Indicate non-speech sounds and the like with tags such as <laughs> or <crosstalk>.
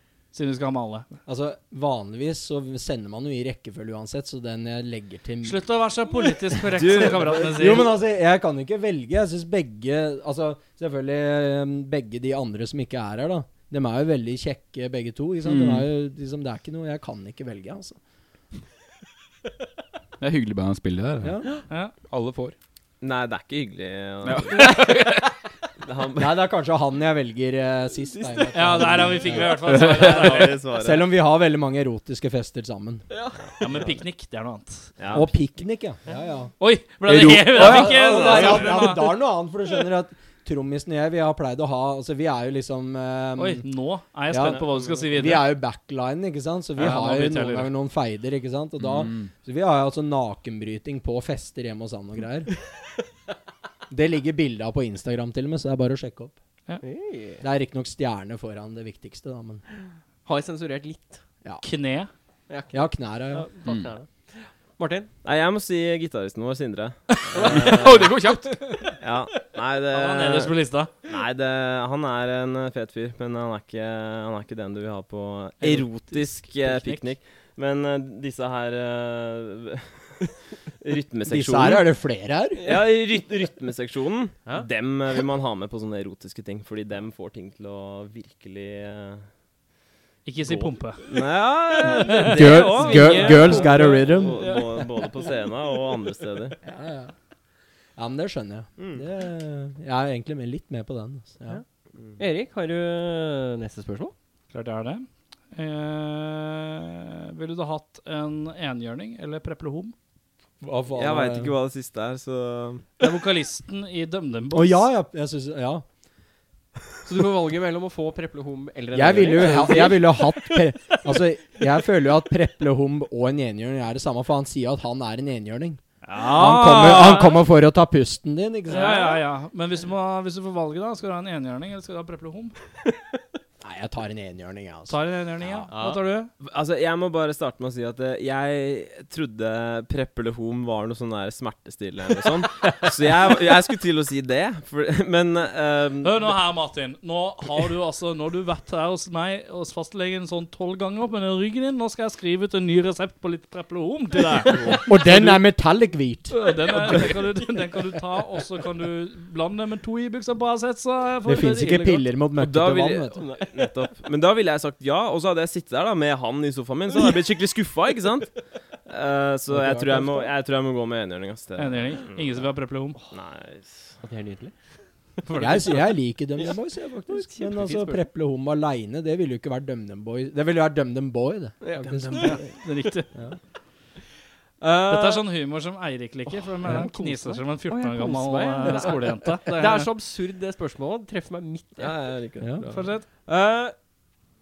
Siden du skal ha med alle. Altså, Vanligvis så sender man jo i rekkefølge uansett, så den jeg legger til Slutt å være så <laughs> politisk korrekt, Du- som kameratene sier. Jo, men altså, jeg kan ikke velge. Jeg syns begge Altså, selvfølgelig um, begge de andre som ikke er her, da. De er jo veldig kjekke, begge to. Ikke sant? De er jo, liksom, det er ikke noe Jeg kan ikke velge, altså. Det er hyggelig band å spille der. Ja. Ja. Alle får. Nei, det er ikke hyggelig. Han, Nei, det er kanskje han jeg velger eh, sist. da, i og med at Ja, han- der har vi fikk vi i hvert fall svar. der har vi. Selv om vi har veldig mange erotiske fester sammen. Ja, men piknik, det er noe annet. ja. Og piknik, ja. ja, ja. Oi, ble det Ro- helt Ja, Det ja, fikk ja, jeg- ja, ja, det ja, var- men Da er det noe annet, for du skjønner at trommisen og jeg, vi har pleid å ha Altså, vi er jo liksom um, Oi, nå er jeg Ja. spent på hva du skal si Vi videre. er jo backline, ikke sant? Så vi Ja, nå har jo blir det noen tellere. ganger noen feider, ikke sant? Og da, Mm. Så vi har jo altså nakenbryting på fester hjemme hos han og <laughs> greier. Det ligger bilde av på Instagram til og med, så det er bare å sjekke opp. Hey. Det er riktignok stjerne foran det viktigste, da, men Har jeg sensurert litt? Kne. Ja, knæra, ja. Takk, det er det. Martin? Nei, jeg må si gitaristen vår, Sindre. det går kjapt! Ja. Nei, det, Han er nederst på lista. nei, det Han er en fet fyr, men han er ikke, han er ikke den du vil ha på erotisk eh, piknik. piknik. Men eh, disse her eh, <laughs> Disse her Rytmeseksjonen er det flere <laughs> her. Ja, ryt, rytmeseksjonen. Ja. Dem eh, vil man ha med på sånne erotiske ting, fordi dem får ting til å virkelig eh, Ikke si pumpe. Nei, det, Girl- også, girl- ikke- girls got a rhythm. Bå- bå- Både på scenen og andre steder. Ja, ja. ja, men det skjønner jeg. Mm. Det, jeg er egentlig med, litt med på den. altså. Ja. Erik, har du neste spørsmål? Klart jeg har det. Eh, ville du hatt en enhjørning eller preplohom? Hva faen Jeg er- veit ikke hva det siste er, så Det er vokalisten i DumDum Å Boys. ja, ja, jeg syns Ja. Så du får valget mellom å få preplohom eller en Jeg ville jo enhjørning. ha, jeg ville jo hatt pre Altså, jeg føler jo at Preple Humb og en enhjørning er det samme, for han sier jo at han er en enhjørning. Han kommer, han kommer for å ta pusten din, ikke sant? Ja, ja, ja. Men hvis du, må, hvis du får valget, da, skal du ha en enhjørning eller skal du ha preplohom? Nei, jeg tar en enhjørning, jeg, altså. Tar en enhjørning, ja. Hva tar du? Altså, jeg må bare starte med å si at eh, jeg trodde Preppelehom var noe sånn der smertestillende eller noe sånt. Så jeg, jeg skulle til å si det, for, men ehm, Hør nå her, Martin. Nå har du altså Nå har du vært her hos meg hos fastlegen sånn tolv ganger på den ryggen din. Nå skal jeg skrive ut en ny resept på litt preplohom til deg. Og den er metallic hvit. Den, er, den, kan du, den kan du ta, og så kan du blande den med to Ibux og Paracet. så jeg får Det fins ille ikke godt. piller mot og da møkkete vann, ville- <laughs> vet du. Nei, Nettopp. Men da ville jeg sagt ja, og så hadde jeg sittet der da med han i sofaen min, så hadde jeg blitt skikkelig skuffa, ikke sant? Eh, så jeg tror jeg, må, jeg tror jeg må gå med enhjørning, ass. Det- Enhjørning. Ingen som vil ha preplohom. Nei Det er nydelig. Jeg, sy- jeg liker DumDum Boys, jeg, faktisk. Men altså, Preple Humb aleine, det ville jo ikke vært DumDum Boys. Det ville vært DumDum Boy, det. faktisk. Det er riktig. Eh, Dette er sånn humor som Eirik liker, for de jeg koser kniser meg. som en Å, 14 år jeg koser gammel meg. eh, <laughs> skolejente. det er så absurd, det spørsmålet. Det treffer meg midt i. ja, jeg liker det. Ja. Bra. Fortsett. Eh,